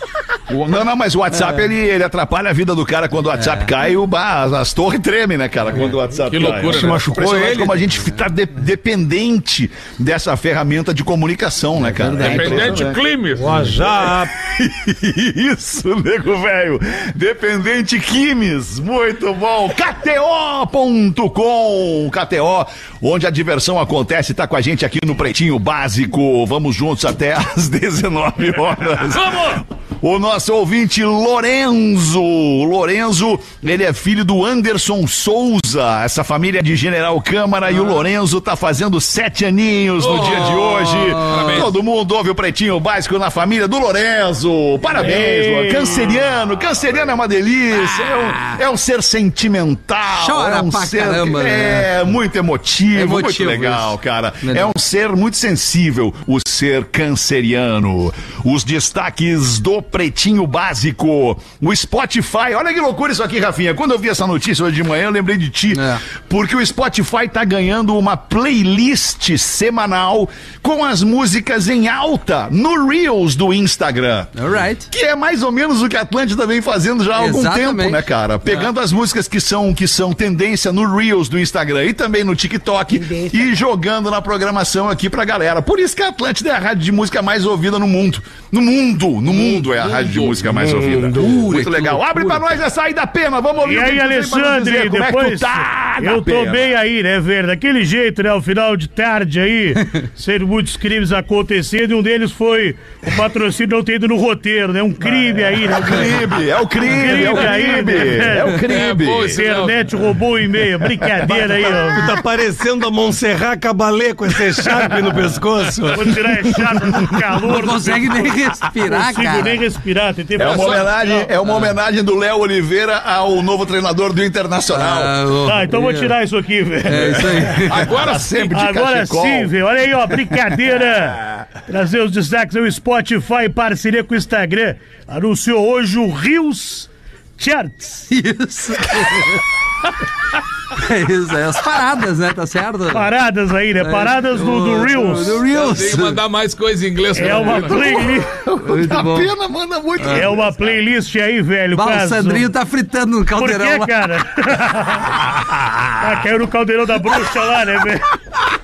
O- Não, não, mas o WhatsApp, ele, ele atrapalha a vida do cara. Quando o WhatsApp cai, o, bah, as, as torres tremem, né, cara? Quando o WhatsApp Que cai. loucura, É né? machucou impressionante como a gente tá de- dependente dessa ferramenta de comunicação, né, cara? É Independente impressionante. clima. Isso, nego velho. Dependente Quimes, muito bom. KTO.com, KTO, onde a diversão acontece, tá com a gente aqui no Pretinho Básico. Vamos juntos até às 19 horas. Vamos! O nosso ouvinte Lorenzo. Lorenzo, ele é filho do Anderson Souza, essa família de General Câmara. E o Lorenzo tá fazendo sete aninhos no dia de hoje. Parabéns. Todo mundo ouve o Pretinho Básico na família do Lorenzo. Parabéns, Lorenzo. Canceriano. Canceriano é uma delícia. É um, é um ser sentimental. Ah. Chora é um pra ser, caramba, né? É, muito emotivo, É muito emotivo legal, isso. cara. É Legal. um ser muito sensível, o ser canceriano. Os destaques do Pretinho Básico. O Spotify, olha que loucura isso aqui, Rafinha. Quando eu vi essa notícia hoje de manhã, eu lembrei de ti. É. Porque o Spotify tá ganhando uma playlist semanal com as músicas em alta no Reels do Instagram. Alright. Que é mais ou menos o que a Atlântida vem fazendo já há algum Exatamente. É. tempo, né, cara? Pegando as músicas que são, que são tendência no Reels do Instagram e também no TikTok e jogando na programação aqui pra galera. Por isso que a Atlântida é a rádio de música mais ouvida no mundo. No mundo, no mundo é a rádio de música mais ouvida. Muito legal. Abre pra nós essa aí da pena, vamos ouvir E o que tu tem aí, pra nos Alessandre, dizer. Como é que tu depois. tá, eu tô Datena? bem aí, né, velho? Daquele jeito, né? O final de tarde aí, sendo muitos crimes acontecendo, e um deles foi o patrocínio não ter ido no roteiro, né? Um crime aí, né? Cribe, é o cribe, é o Cribe aí, cribe, né? é o É, boa, Um cribe. esse- Internet né? roubou o e-mail. Brincadeira aí, ó. Tá parecendo a Montserrat Cabalê com esse chape no pescoço. Vou tirar é chato com calor. Não consegue nem respirar, consigo cara. nem respirar. Tentei É uma passar- homenagem, é uma homenagem do Léo Oliveira ao novo treinador do Internacional. Ah, ô. Tá, então vou tirar isso aqui, velho. É isso aí. Agora sempre de Agora cachecol. sim, velho. Olha aí, ó, brincadeira. Trazer os destaques é o Spotify, em parceria com o Instagram. Anunciou hoje o Rios Charts. Isso. É isso, é as paradas, né? Tá certo? Paradas aí, É. né? Paradas do, Oh, do Reels. Do Tem Reels. que mandar mais coisa em inglês. É pra uma menina. playlist. Muito A bom. pena manda muito. É uma playlist aí, velho. Bah, o caso- Sandrinho tá fritando no Por é? caldeirão quê, lá. cara? ah, caiu no caldeirão da bruxa lá, né, velho?